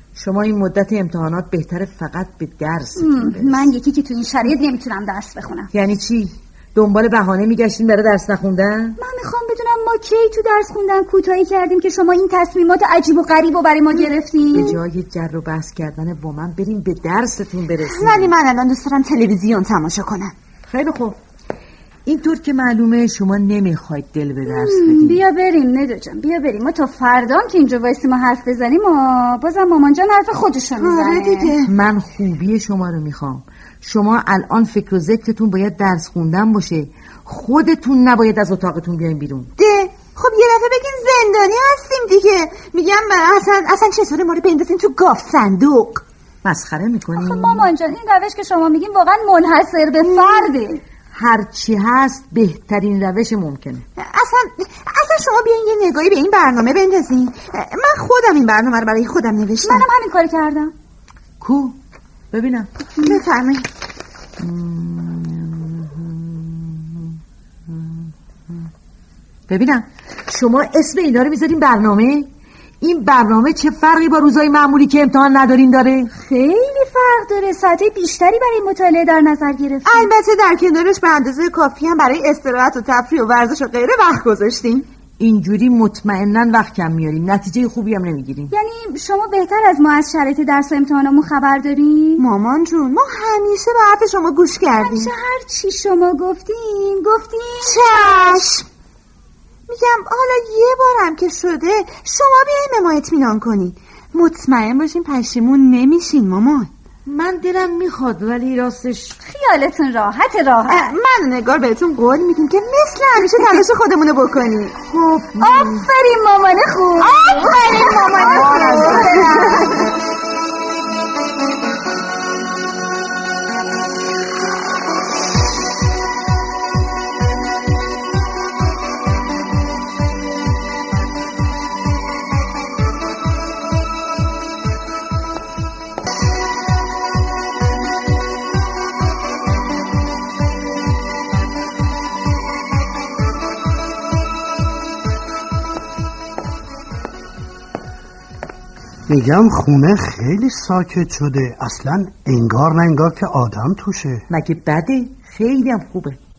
شما این مدت امتحانات بهتره فقط به درس من یکی که تو این شرایط نمیتونم درس بخونم یعنی چی دنبال بهانه میگشتین برای درس نخوندن من میخوام بدونم ما کی تو درس خوندن کوتاهی کردیم که شما این تصمیمات عجیب و غریب و برای ما به گرفتین جای جر و بحث کردن با من بریم به درستون برسین ولی من الان دوست دارم تلویزیون تماشا کنم خیلی خوب اینطور که معلومه شما نمیخواید دل به درس بدین بیا بریم ندا جان بیا بریم ما تا فردا هم که اینجا وایسی ما حرف بزنیم و بازم مامان جان حرف خودشو آره میزنه دیگه من خوبی شما رو میخوام شما الان فکر و ذکرتون باید درس خوندن باشه خودتون نباید از اتاقتون بیاین بیرون ده خب یه دفعه بگین زندانی هستیم دیگه میگم اصلا اصلا چطوره ما رو بندازین تو گاف صندوق مسخره میکنین خب مامان جان این روش که شما میگین واقعا منحصر به فرده هرچی هست بهترین روش ممکنه اصلا اصلا شما بیاین یه نگاهی به این برنامه بندازین من خودم این برنامه رو برای خودم نوشتم منم همین کار کردم کو ببینم بفرمایید ببینم شما اسم اینا رو میذارین برنامه این برنامه چه فرقی با روزای معمولی که امتحان ندارین داره خیلی فرق داره ساعتهای بیشتری برای مطالعه در نظر گرفت البته در کنارش به اندازه کافی هم برای استراحت و تفریح و ورزش و غیره وقت گذاشتیم اینجوری مطمئنا وقت کم میارین نتیجه خوبی هم نمیگیرین یعنی شما بهتر از ما از شرایط درس و امتحانامون خبر دارین مامان جون ما همیشه به حرف شما گوش همیشه کردیم هر چی شما گفتین گفتین چشم میگم حالا یه بارم که شده شما بیاین به ما اطمینان کنین مطمئن باشین پشیمون نمیشین مامان من دلم میخواد ولی راستش خیالتون راحت راحت اه، من و نگار بهتون قول میدیم که مثل همیشه تلاش خودمونو بکنیم خب آفرین مامان خوب آفرین مامان آره. میگم خونه خیلی ساکت شده اصلا انگار نه انگار که آدم توشه مگه بده خیلی هم خوبه